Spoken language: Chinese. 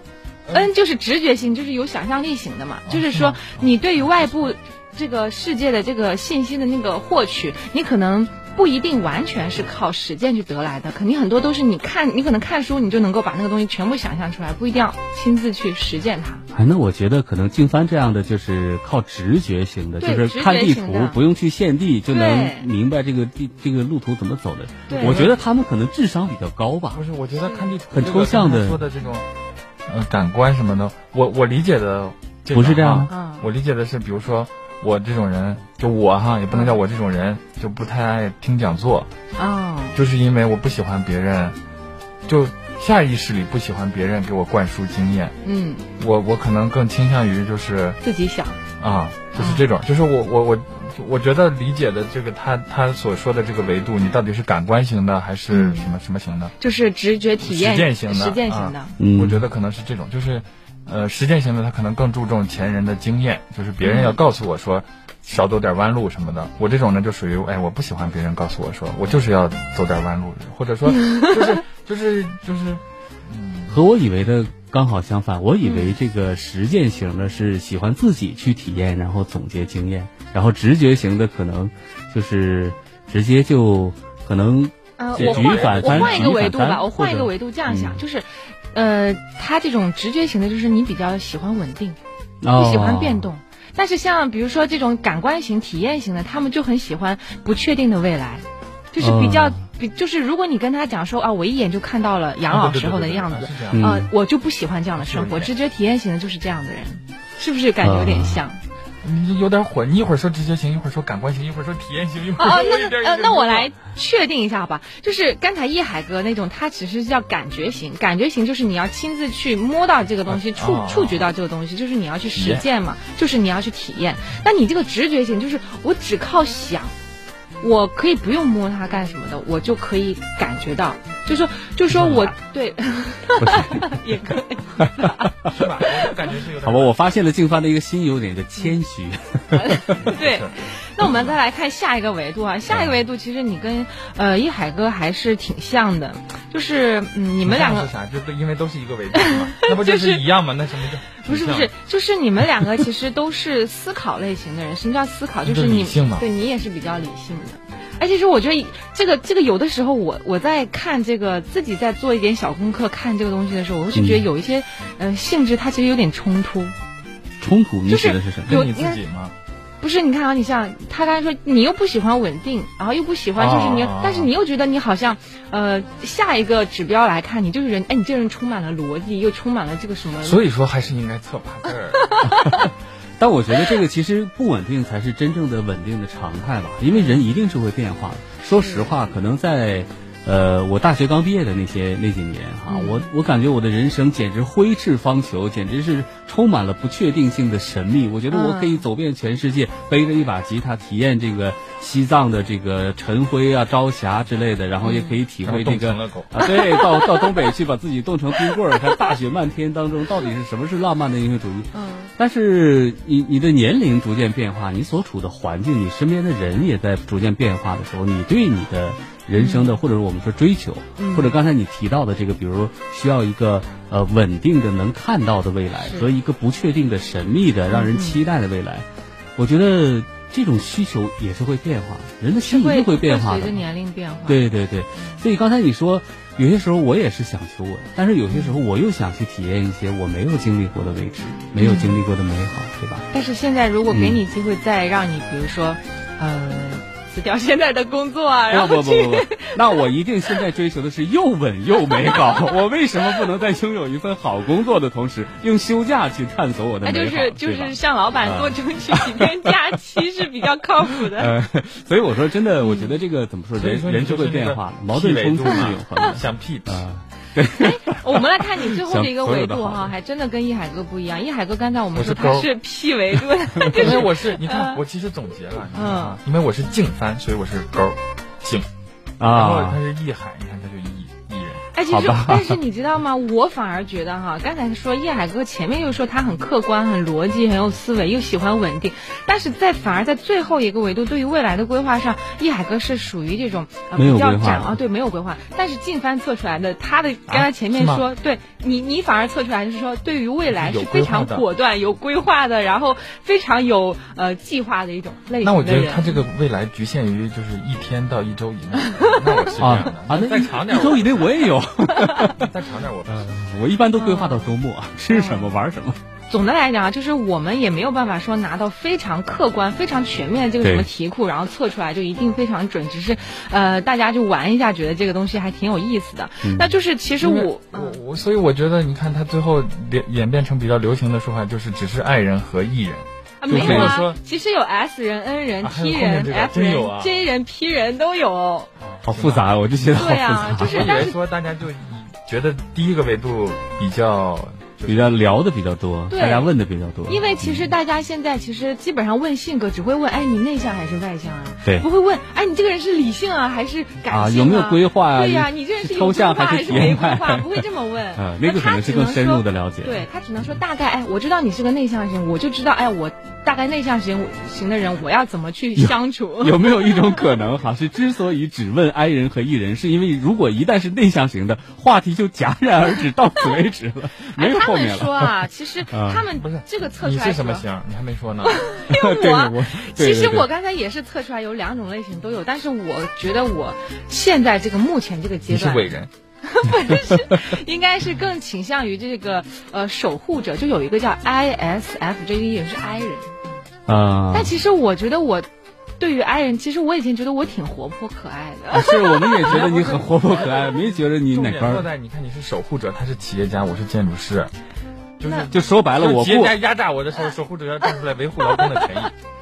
嗯 n 就是直觉性，就是有想象力型的嘛，就是是说吗你对于外部这个世界的这个信息的那个获取，你可能。不一定完全是靠实践去得来的，肯定很多都是你看，你可能看书，你就能够把那个东西全部想象出来，不一定要亲自去实践它。哎，那我觉得可能静帆这样的就是靠直觉型的，就对是看地直觉型图的不用去现地就对能明白这个地这个路途怎么走的。对我觉得他们可能智商比较高吧不。是，我觉得看地图很这抽个象的刚才说的这种，呃，感官什么的，我我理解的个不是这样哈的嗯我理解的是，比如说我这种人，就我哈，也不能叫我这种人，就不太爱听讲座，哦，就是因为我不喜欢别人，就下意识里不喜欢别人给我灌输经验，嗯，我我可能更倾向于就是自己想，啊，就是这种，就是我我我我觉得理解的这个他他所说的这个维度，你到底是感官型的还是嗯什么什么型的？就是直觉体验实践型的实践型的，嗯我觉得可能是这种，就是，呃，实践型的他可能更注重前人的经验，就是别人要告诉我说，少走点弯路什么的。我这种呢就属于，哎，我不喜欢别人告诉我说，我就是要走点弯路，或者说就是就是就是，嗯，和我以为的刚好相反。我以嗯为这个实践型的是喜欢自己去体验，然后总结经验，然后直觉型的可能就是直接就可能呃，解我举换反我翻换一举个反维度翻吧，我换一或个者维度这样想，嗯就是，呃，他这种直觉型的，就是你比较喜欢稳定，哦不喜欢变动。但是像比如说这种感官型、体验型的，他们就很喜欢不确定的未来，就是比较、哦比就是如果你跟他讲说啊，我一眼就看到了养啊老对对时候的对对样啊子，是这样嗯啊，我就不喜欢这样的是生有活。点直觉体验型的就是这样的人，是不是感觉有点啊像？你有点混，你一会儿说直觉型，一会儿说感官型，一会儿说体验型，一会哦儿哦说，那一点那呃，儿一点儿那我一点儿来确定一下吧，就是刚才叶海哥那种，他只是叫感觉型，感觉型就是你要亲自去摸到这个东西，啊触啊触觉到这个东西，就是你要去体实验践嘛，就是你要去体验。那你这个直觉型就是我只靠想，我可以不用摸它干什么的，我就可以感觉到，就说就说我 对，也可以。是吧？我感觉是有点好吧，我发现了静帆的一个新优点，叫谦虚。嗯对，那我们再来看下一个维度啊，下一个维度其实你跟呃一海哥还是挺像的，就是嗯你们两是个啥？就是因为都是一个维 度嘛，那不就是一样吗？那什么就不是不是，就是你们两个其实都是思考类型的人。什么叫思考？就是就是你理性嘛对你也是比较理性的。哎，其实我觉得这个这个有的时候我我在看这个自己在做一点小功课看这个东西的时候，我是觉得嗯有一些呃性质它其实有点冲突。冲突，你就是指的是什么？有跟你自己吗？不是，你看啊，你像他刚才说，你又不喜欢稳定，然后又不喜欢就是你，哦但是你又觉得你好像，呃，下一个指标来看，你这个人，哎，你这个人充满了逻辑，又充满了这个什么，所以说还是应该测八 字儿。但我觉得这个其实不稳定才是真正的稳定的常态吧，因为人一定是会变化的。说实话，可能在呃，我大学刚毕业的那些那几年哈、嗯我我感觉我的人生简直挥斥方遒，简直是充满了不确定性的神秘。我觉得我可以走遍全世界，背着一把吉他，体验这个西藏的这个晨辉啊、朝霞之类的，然后也可以体会这冻个成了狗。啊，对，到到东北去把自己冻成冰棍儿，看大雪漫天当中到底是什么是浪漫的英雄主义。嗯但是你你的年龄逐渐变化，你所处的环境，你身边的人也在逐渐变化的时候，你对你的人生的，或者是我们说追求，嗯或者刚才你提到的这个，比如需要一个呃稳定的、能看到的未来是和一个不确定的、神秘的、让人期待的未来，嗯我觉得这种需求也是会变化，人的心理是会变化会的随着。年龄变化。，对对对，所以刚才你说，有些时候我也是想求稳，但是有些时候我又想去体验一些我没有经历过的未知，没有经历过的美好，对吧？但是现在如果给嗯你机会，再让你比如说，呃，辞掉现在的工作啊，然嗯不后不不不不， 那我一定现在追求的是又稳又美 好。我为什么不能在拥有一份好工作的同时，用休假去探索我的那美好？就是就对吧是向老板多争取几天假期是比较靠谱 的。 呃，所以我说真的，我觉得这个怎么说，所以人说人你就会是那变个化，矛盾屁冲维突度是嘛有很想屁多啊。哦我们来看你最后的一个维想所有度的好哈，还真的跟一海哥不一样。一海哥刚才我们我是说他勾是 P 维度的， 因为我是，你看嗯，我其实总结了，你嗯看啊，因为我是净帆，所以我是勾儿净，然后他啊，是一海，你看他就一一人，哎，其好实吧但是你知道吗？我反而觉得哈，刚才说叶海哥前面又说他很客观、很逻辑、很有思维，又喜欢稳定，但是在反而在最后一个维度，对于未来的规划上，叶海哥是属于这种、呃、没有比较规划展的啊，对，没有规划。但是静帆测出来的，他的刚才前面啊是吗说，对你你反而测出来就是说，对于未来有是非规划常的果断、有规划的，然后非常有呃计划的一种类型的那人。我觉得他这个未来局限于就是一天到一周以 内，那我是这啊样啊，的。那再一长点一我周以内我也有。再长点我 不嗯，我一般都规划到周末，吃什么玩什么。总的来讲啊，就是我们也没有办法说拿到非常客观、非常全面的这个对什么题库，然后测出来就一定非常准。只是，呃，大家就玩一下，觉得这个东西还挺有意思的。嗯那就是其实因为我，我我所以我觉得你看他最后演演变成比较流行的说法就是只是爱人和艺人，啊就没比有如啊说，其实有 S 人、N 人、啊还 T 有后面人、这个 F 真人、有啊 J 人、P 人都有。 好复杂，我就觉得好复对啊杂，，就是我以但为是说大家就以觉得第一个维度比较比较聊的比较多，对大家问的比较多。因为其实大家现在其实基本上问性格，只会问哎你内向还是外向啊？ 对不会问哎你这个人是理性啊还是啊，感性有没有规划啊？对呀、你你这人是有抽规象划还还是是体验没规划？派不会这么问。呃，那个可能是更深入的了解。他只能说。对他只能说大概，哎，我知道你是个内向型，我就知道，哎，我大概内向型型的人，我要怎么去相处。有没有一种可能哈，是之所以只问 I 人和 E 人，是因为如果一旦是内向型的，话题就戛然而止，到此为止 了，没哎有他后们面说了。啊，其实啊他们不是这个测出你来是什么说型？你还没说 呢。对，我其实我对刚才也是测出来有两种类型都有，但是我觉得我现在这个目前这个阶你是段，伟人，应该是更倾向于这个呃守护者，就有一个叫 ISFJ 也是 I 人，对啊但，其实我觉得我对于 I 人，其实我以前觉得我挺活泼可爱的。啊是我们也觉得你很活泼 可爱，没觉得你重哪点块落儿。在你看你是守护者，他是企业家，我是建筑师，就是那就说白了，我企业不家压榨我的时候，守护者要站出来维护劳工的 权益，